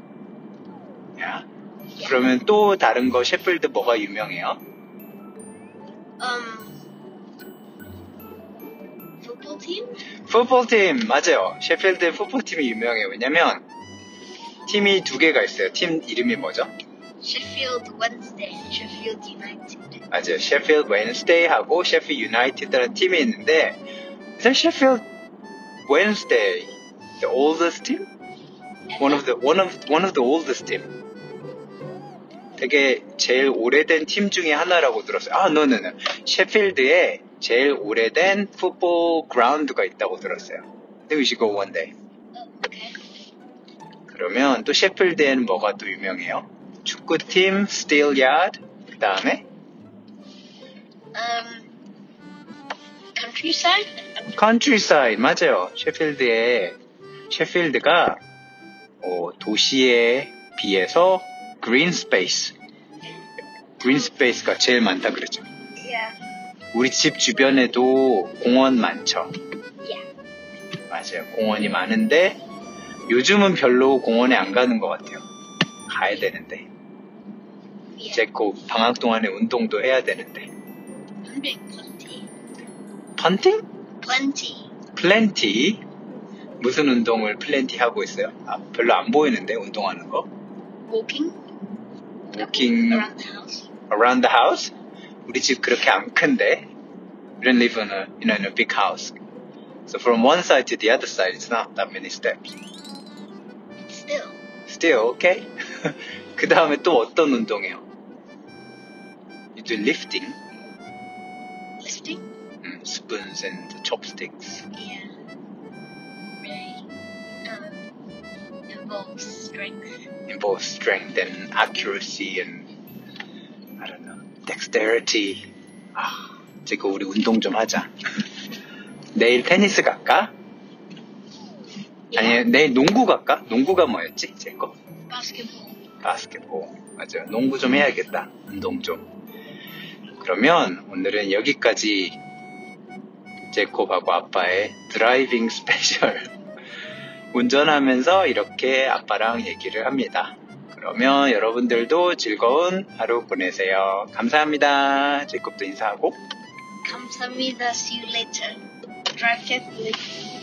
Yeah. 그러면 또 다른 거 셰필드 뭐가 유명해요? Um, football team? 풋볼팀 맞아요. 셰필드 풋볼팀이 유명해요. 왜냐면 팀이 두 개가 있어요. 팀 이름이 뭐죠? Sheffield Wednesday, Sheffield United. 맞아요. 셰필드 웬스데이하고 셰필드 유나이티드라는 팀이 있는데 일단 셰필드 웬스데이 the oldest team? one of the one of one of the oldest team. 되게 제일 오래된 팀 중에 하나라고 들었어요. 아, no, no, no. 셰필드에 제일 오래된 풋볼 그라운드가 있다고 들었어요. 근데 we should go one day. Oh, okay. 그러면 또 셰필드에는 뭐가 또 유명해요? 축구팀, 스틸야드, 그 다음에 Um, countryside? 컨트리사이드 맞아요. 셰필드에 셰필드가 어, 도시에 비해서 그린 스페이스 그린 스페이스가 제일 많다 그랬죠. Yeah. 우리 집 주변에도 공원 많죠. Yeah. 맞아요. 공원이 많은데 요즘은 별로 공원에 안 가는 것 같아요. 가야 되는데 이제 Yeah. 곧 방학 동안에 운동도 해야 되는데 I'm doing plenty. 펀팅? Plenty. 플랜티 무슨 운동을 플랜티 하고 있어요? 아, 별로 안 보이는데 운동하는 거? Walking Walking around the house. around the house? 우리 집 그렇게 안 큰데 we don't live in a, you know, in a big house so from one side to the other side it's not that many steps Still. still okay? 그 다음에 또 어떤 운동해요? you do lifting Lifting? 음, spoons and chopsticks Yeah. Really. Um, involves strength. involves strength and accuracy and I don't know dexterity. 아, 지금 우리 운동 좀 하자. 내일 테니스 갈까? 예. 아니 내일 농구 갈까? 농구가 뭐였지? 제 거. Basketball. 바스켓볼 맞아요. 농구 좀 해야겠다. 운동 좀. 그러면 오늘은 여기까지 제콥하고 아빠의 드라이빙 스페셜 운전하면서 이렇게 아빠랑 얘기를 합니다. 그러면 여러분들도 즐거운 하루 보내세요. 감사합니다. 제콥도 인사하고 감사합니다. See you later. Drive carefully.